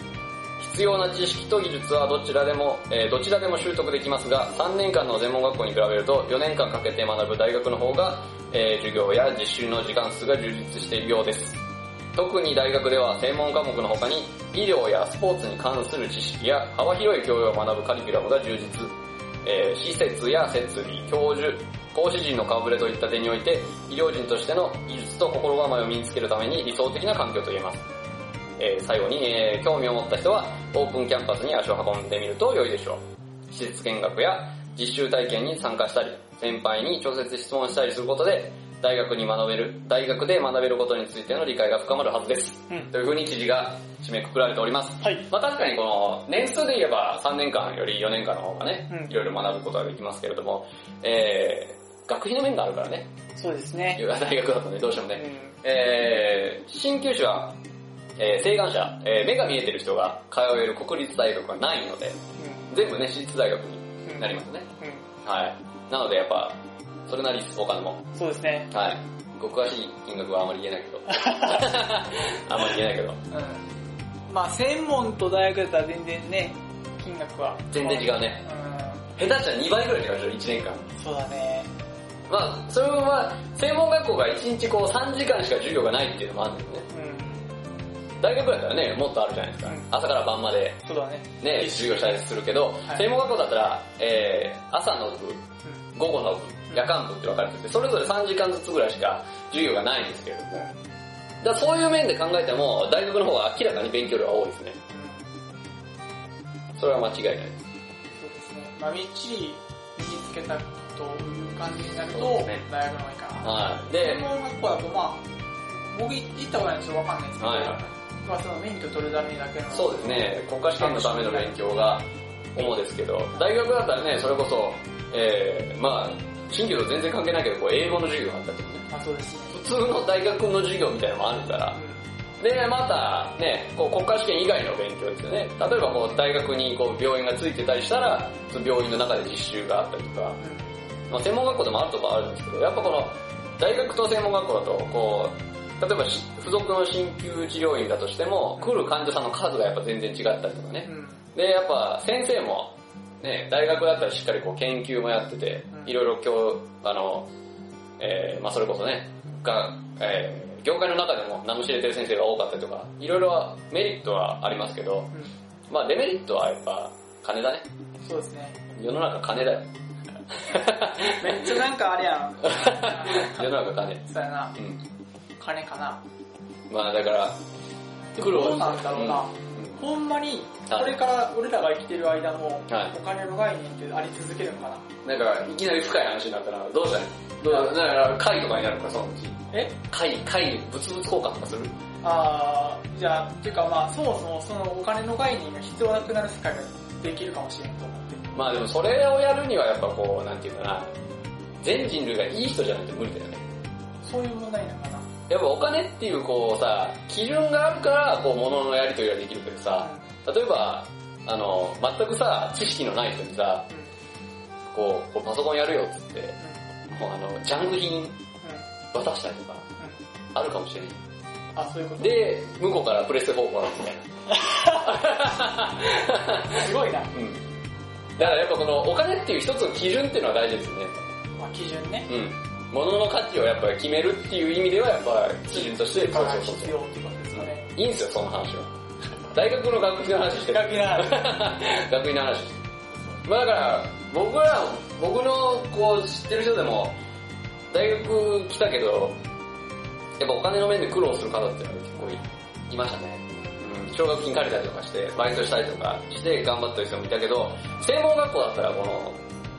必要な知識と技術はどちらでも、えーどちらでも習得できますが、3年間の専門学校に比べると4年間かけて学ぶ大学の方が、えー授業や実習の時間数が充実しているようです。特に大学では専門科目の他に医療やスポーツに関する知識や幅広い教養を学ぶカリキュラムが充実、えー施設や設備、教授、講師陣の顔ぶれといった点において医療人としての技術と心構えを身につけるために理想的な環境と言えます。えー最後に、えー興味を持った人はオープンキャンパスに足を運んでみると良いでしょう。施設見学や実習体験に参加したり、先輩に直接質問したりすることで、大学に学べる、大学で学べることについての理解が深まるはずです。うん。というふうに知事が締めくくられております。はい。まあ確かにこの年数で言えば3年間より4年間の方がね、うんいろいろ学ぶことができますけれども、えー、学費の面があるからね、そうですね。大学だとね、どうしてもね、うんえー、鍼灸師は、えー、請願者、えー目が見えてる人が通える国立大学がないので、全部ね、私立大学にうんなりますね。うはい。なのでやっぱ、それなりにお金も。ん。そうですね。はい。詳しい金額はあまり言えない けど。あまり言えないけど。うん。まあ専門と大学だったら全然ね、金額は。全然違うね。下手したら2倍ぐらい違うでしょ、1年間。うん。そうだね。まあ、それは、専門学校が1日こう3時間しか授業がないっていうのもあるんだよね。うん。大学だったらね、もっとあるじゃないですかうん。朝から晩までそうだね。ね、授業したりするけど、い専門学校だったら、えー、朝の部、うん午後の部、夜間部って分かれてて、それぞれ3時間ずつぐらいしか授業がないんですけれども、だからそういう面で考えても、大学の方は明らかに勉強量が多いですね。それは間違いない。そうですね。まあみっちり身につけたという感じになると、そうですね大学の方がいいかな。はい。で、専門学校だとまあ、僕行ったことないんですよ、わかんないですけど、はいはいまあその免許取るためだけの。そうですね、国家試験のための勉強が主ですけど、大学だったらね、それこそ、えー、まあ、新業と全然関係ないけど、こう英語の授業があったりとかね、まあそうですね。普通の大学の授業みたいなのもあるから、で、またね、こう国家試験以外の勉強ですよね。例えばこう大学にこう病院がついてたりしたら、その病院の中で実習があったりとか、まあ、専門学校でもあるとこはあるんですけど、やっぱこの大学と専門学校だと、こう、例えばし付属の鍼灸治療院だとしても、来る患者さんの数がやっぱ全然違ったりとかねう。ん。うん。で、やっぱ先生も、ね、大学だったらしっかりこう研究もやっててう、んいろいろ今日、あの、えーまあそれこそね、が、えー業界の中でも名の知れてる先生が多かったりとか、いろいろメリットはありますけど、うまあデメリットはやっぱ金だね。ん。そうですね。世の中金だよ。めっちゃなんかあれや ん。世の中金。そうやな。うん。金かな。まあだから、苦労どうなんだろうな。うほんまに、これから俺らが生きてる間も、はいお金の概念ってあり続けるのかな。んなんか、いきなり深い話になったら、どうしたいどうだから、会とかになるのか、そのうち。え会、会に物々交換とかするあー、じゃあ、っていうかまあ、そもそもそのお金の概念が必要なくなる世界ができるかもしれんと思って。まあでもそれをやるにはやっぱこう、なんていうかな、全人類がいい人じゃないと無理だよね。そういう問題なのかな。やっぱお金っていうこうさ、基準があるから、こう、物のやり取りができるけどさ、例えば、あの、全くさ、知識のない人にさ、うん。うん。こう、こうパソコンやるよっつって、もうあの、ジャンク品う渡したりとか、あるかもしれない。ん。うん。あ、そういうこと。で、向こうからプレステ4もらうみたいな。すごいな。うん。だからやっぱこのお金っていう一つの基準っていうのは大事ですよね。まあ、基準ね。うん。物の価値をやっぱり決めるっていう意味ではやっぱり基準として、がそうそう必そう。要っていうことですよね。いいんですよ、その話は。大学の学費の話してる。学費の話学費の話。まあだから、僕ら、僕のこう知ってる人でも、大学来たけど、やっぱお金の面で苦労する方って結構いいましたね。うん奨学金借りたりとかして、バイトしたりとかして頑張ってる人もいたけど、専門学校だったらこの、